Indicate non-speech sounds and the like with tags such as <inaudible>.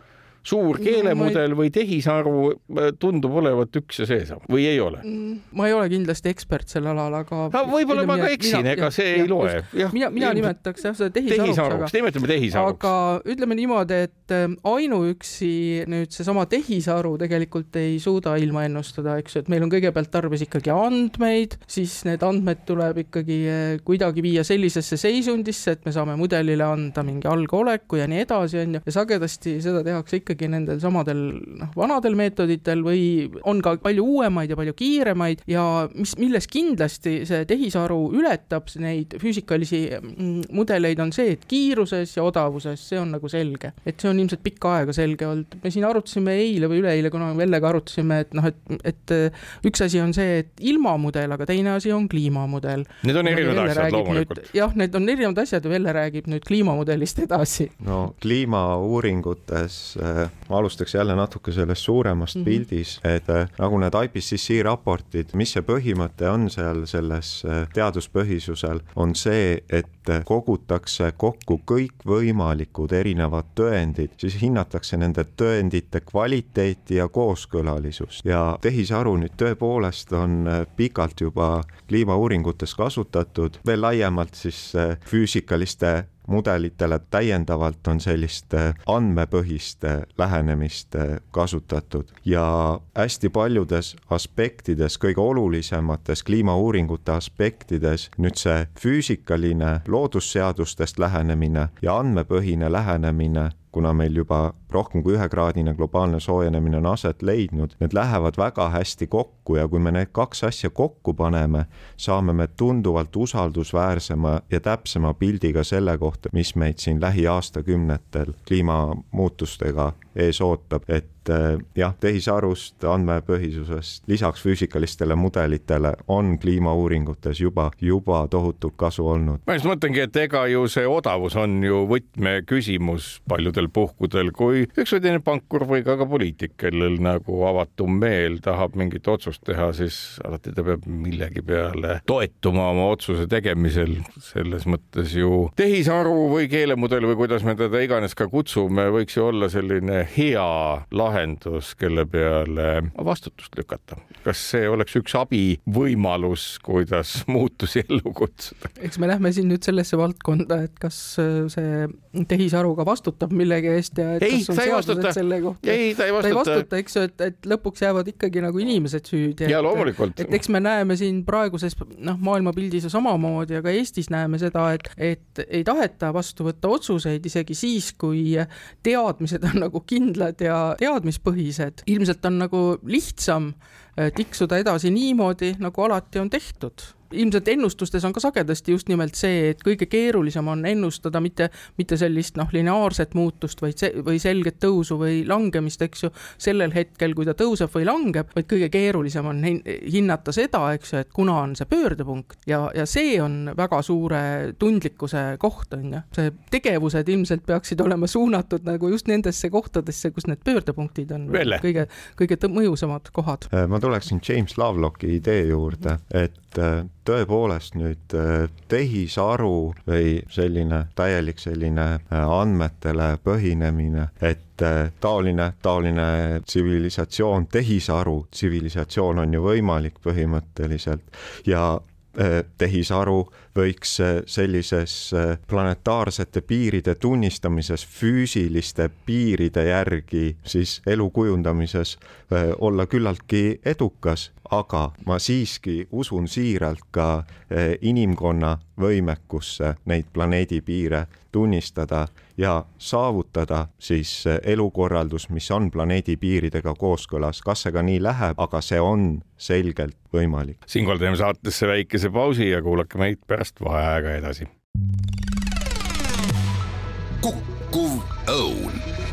suur keelemudel või tehisaru äh, tundub olevat üks ja seesama või ei ole? Mm, ma ei ole kindlasti ekspert sel alal, aga no,. võib-olla ma ka eksin, ega see ja, ei loe. mina, mina nimetaks jah seda tehisaruks. tehisaruks, nimetame tehisaruks. aga ütleme niimoodi, et ähm, ainuüksi nüüd seesama tehisaru tegelikult ei suuda ilma ennustada, eks ju, et meil on kõigepealt tarvis ikkagi andmeid, siis need andmed tuleb ikkagi äh, kuidagi viia sellisesse seisundisse, et me saame mudelile anda mingi algoleku ja nii edasi, onju, ja sagedasti seda tehakse ikka ikkagi nendel samadel noh, vanadel meetoditel või on ka palju uuemaid ja palju kiiremaid ja mis, milles kindlasti see tehisaru ületab neid füüsikalisi mm, mudeleid, on see, et kiiruses ja odavuses, see on nagu selge. et see on ilmselt pikka aega selge olnud, me siin arutasime eile või üleeile, kuna Vellega arutasime, et noh, et, et üks asi on see, et ilmamudel, aga teine asi on kliimamudel. Need on erinevad asjad loomulikult. jah, need on erinevad asjad ja Velle räägib nüüd kliimamudelist edasi. no kliimauuringutes äh,, ma alustaks jälle natuke sellest suuremast mm -hmm. pildis, et äh, nagu need IPCC raportid, mis see põhimõte on seal selles äh, teaduspõhisusel, on see, et kogutakse kokku kõikvõimalikud erinevad tõendid, siis hinnatakse nende tõendite kvaliteeti ja kooskõlalisust ja tehisaru nüüd tõepoolest on äh, pikalt juba kliimauuringutes kasutatud, veel laiemalt siis äh, füüsikaliste mudelitele täiendavalt on sellist äh, andmepõhist äh, lähenemist äh, kasutatud. Ja hästi paljudes aspektides, kõige olulisemates kliimauuringute aspektides nüüd see füüsikaline loodusseadustest lähenemine ja andmepõhine lähenemine kuna meil juba rohkem kui ühekraadine globaalne soojenemine on aset leidnud, need lähevad väga hästi kokku ja kui me need kaks asja kokku paneme, saame me tunduvalt usaldusväärsema ja täpsema pildi ka selle kohta, mis meid siin lähiaastakümnetel kliimamuutustega ees ootab, et äh, jah, tehisarust, andmepõhisusest, lisaks füüsikalistele mudelitele on kliimauuringutes juba, juba tohutult kasu olnud. ma just mõtlengi, et ega ju see odavus on ju võtmeküsimus paljudel puhkudel, kui üks või teine pankur või ka, ka poliitik, kellel nagu avatum meel tahab mingit otsust teha, siis alati ta peab millegi peale toetuma oma otsuse tegemisel. selles mõttes ju tehisaru või keelemudel või kuidas me teda iganes ka kutsume, võiks ju olla selline hea lahendus, kelle peale vastutust lükata. kas see oleks üks abivõimalus, kuidas <laughs> muutusi ellu kutsuda? eks me lähme siin nüüd sellesse valdkonda, et kas äh, see tehisaru ka vastutab millegi eest ja et ei, seadused selle kohta. ei, ta ei vastuta. ta ei vastuta, eks ju, et, et lõpuks jäävad ikkagi nagu inimesed süüdi. ja loomulikult. et eks me näeme siin praeguses noh, maailmapildis ja samamoodi, aga Eestis näeme seda, et, et ei taheta vastu võtta otsuseid isegi siis, kui teadmised on nagu kindlad ja teadmispõhised. ilmselt on nagu lihtsam eh, tiksuda edasi niimoodi, nagu alati on tehtud ilmselt ennustustes on ka sagedasti just nimelt see, et kõige keerulisem on ennustada mitte, mitte sellist noh, lineaarset muutust, vaid see, või selget tõusu või langemist, eks ju, sellel hetkel, kui ta tõuseb või langeb, vaid kõige keerulisem on hinnata seda, eks ju, et kuna on see pöördepunkt ja, ja see on väga suure tundlikkuse koht, on ju. see tegevused ilmselt peaksid olema suunatud nagu just nendesse kohtadesse, kus need pöördepunktid on Velle. kõige, kõige mõjusamad kohad. ma tuleksin James Lovelocki idee juurde, et äh, tõepoolest nüüd äh, tehisaru või selline täielik selline äh, andmetele põhinemine, et äh, taoline, taoline tsivilisatsioon, tehisaru tsivilisatsioon on ju võimalik põhimõtteliselt ja tehisaru võiks sellises planetaarsete piiride tunnistamises, füüsiliste piiride järgi siis elu kujundamises olla küllaltki edukas aga ma siiski usun siiralt ka inimkonna võimekusse neid planeedi piire tunnistada ja saavutada siis elukorraldus, mis on planeedi piiridega kooskõlas. kas see ka nii läheb, aga see on selgelt võimalik. siinkohal teeme saatesse väikese pausi ja kuulake meid pärast vaheaega edasi. õun